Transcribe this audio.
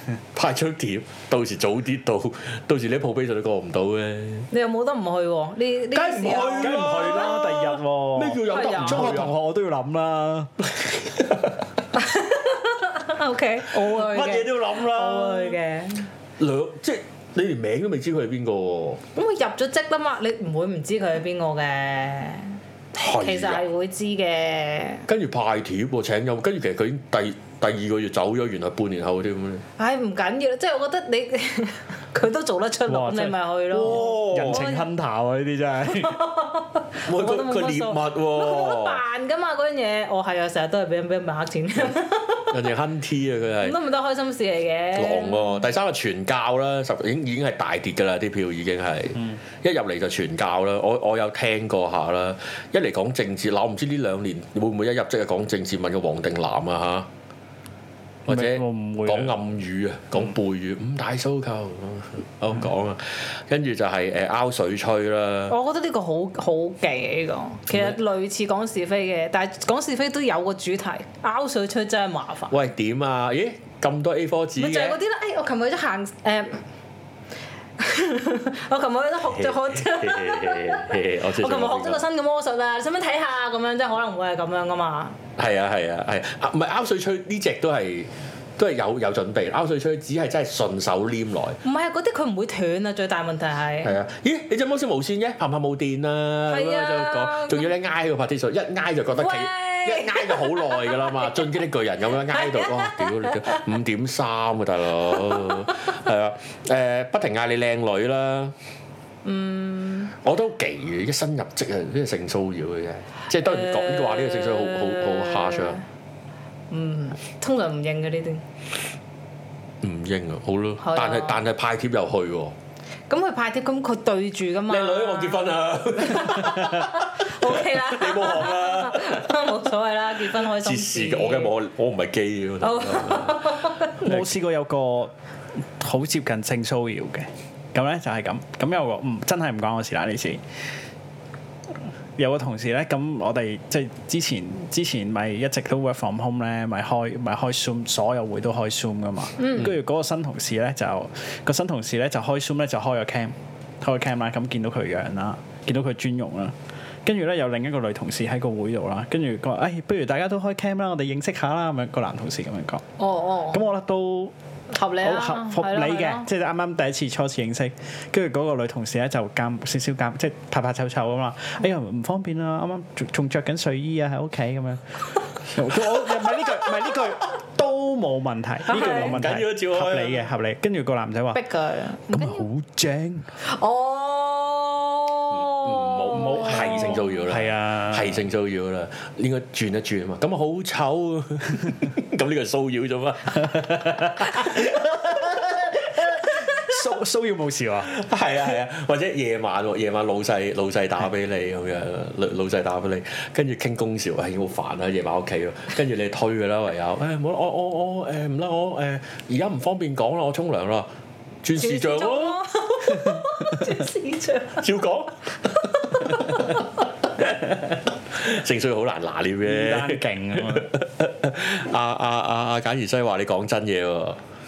派張帖，到時早啲到，到時你 p r o 都過唔到嘅，你又冇得唔去喎？呢呢梗係唔啲時候去梗係唔去啦，第二日喎。咩叫有得唔係啊出中學同學我都要諗啦， O K，我會 乜嘢嘅，都要諗我啦會，嘅。兩即係你連名都未知佢係邊個喎，咁佢入咗職啦嘛，你唔會唔知佢係邊個哎嘅。其實係啊係會知嘅。跟住派帖喎請任，跟住其實佢已經第第二個月走咗，原來半年後添咧，唉，唔緊要，即係我覺得你 佢都做得出哇咯，咁真係你咪去咯。人哇！情 hunter 啊喎呢啲真係。喂我覺佢得佢冇乜獵所物謂冇得喎，扮噶嘛嗰樣嘢，我係啊，成日都係俾人俾人問黑錢，咁人哋 hunt T 啊佢係。 都唔得開心事嚟狼嘅。喎、第三個傳教啦，十已經已經係大跌㗎啦，啲票已經係、一入嚟就傳教啦。我我有聽過下啦，一嚟講政治，嗱我唔知呢兩年會唔會一入職就講政治，問個黃定南啊嚇，或者唔係我唔會啊講暗語啊，講背語，五大訴求咁講啊，跟住就係誒拗水吹啦。我覺得呢個好好忌嘅呢個，其實類似講是非嘅，但係講是非都有個主題，拗水出真係麻煩。喂點啊？咦咁多 A4 紙咪就係嗰嘅啲，啦。誒、哎我琴日去咗行誒。 我最想我琴日去咗學咗學， 我琴日講學咗個新嘅魔術啊！你想唔想睇下咁樣？即係可能會係咁樣噶嘛。係啊係啊係啊，唔係拗水吹呢只都係都係有有準備，拗水吹只係真係順手拈來。唔係啊，嗰啲佢唔會斷啊！最大問題係係啊，咦？你隻摩斯無線嘅，怕唔怕冇電啊？咁係樣啊就講，仲要你挨個拍鐵術，一挨就覺得企，喂一挨就好耐㗎啦 嘛，進擊的巨人咁樣挨到，哇！屌你真，五點三啊，大佬，係啊，誒不停嗌你靚女啦。嗯，我都忌嘅，一新入職啊，呢個性騷擾嘅啫，即係當然講呢個話，呢個性騷擾好好好 harsh 啊，嗯，通常唔應嘅呢唔應啊，好咯係，啊但係但係派貼又去喎，啲。咁佢派貼，咁啊佢對住噶嘛。靚女我結婚 啦， O K 啦， 你冇學 啦。冇所謂啦，結婚開心節事嘅，我嘅我我唔係哦基嘅，好我試過有個好接近性騷擾嘅，咁咧就係咁，咁有個唔真係唔關我事啦呢事。有個同事咧，咁我哋即係之前之前咪一直都 work from home 咧，咪開咪開 Zoom，所有會都開 Zoom 噶嘛。跟住嗰個新同事咧就個新同事咧就開 Zoom 咧就開個 cam，開個 cam 啦，咁見到佢樣啦，見到佢專用啦。跟住咧有另一個女同事喺個會度啦，跟住佢話：，誒、哎不如大家都開 cam 啦，我哋認識下啦。咁樣個男同事咁樣講，哦哦，咁我覺得都。合理啊，好合合係咯理係咯嘅，即係啱啱第一次初次認識，跟住嗰個女同事咧就尷少少尷，即係怕怕醜醜啊嘛。嗯哎呀唔方便啦，啱啱仲仲著緊睡衣啊喺屋企咁 樣。我唔係呢句，唔係呢句都冇問 題，呢句冇問題，緊要照開啊合理嘅合理。跟住個男仔話：逼佢。咁咪好正，唔好哦，唔好嗯係性騷擾啦，係啊係性騷擾啦，應該轉一轉啊嘛，咁啊好醜啊， 咁呢個係騷擾啫 嘛，騷騷擾冇事喎。係啊係啊，或者夜晚喎，夜晚老細老細打俾你咁樣，老老細打俾你，跟住傾公事，唉好煩啊，夜晚屋企喎，跟住你推㗎啦 唯有，誒冇啦我我我誒唔啦我誒而家唔方便講啦，我沖涼啦，轉視像咯。， 轉視像。照講。情緒好難拿捏單嘅，勁啊嘛！阿阿阿阿簡如西話你講真嘢喎，我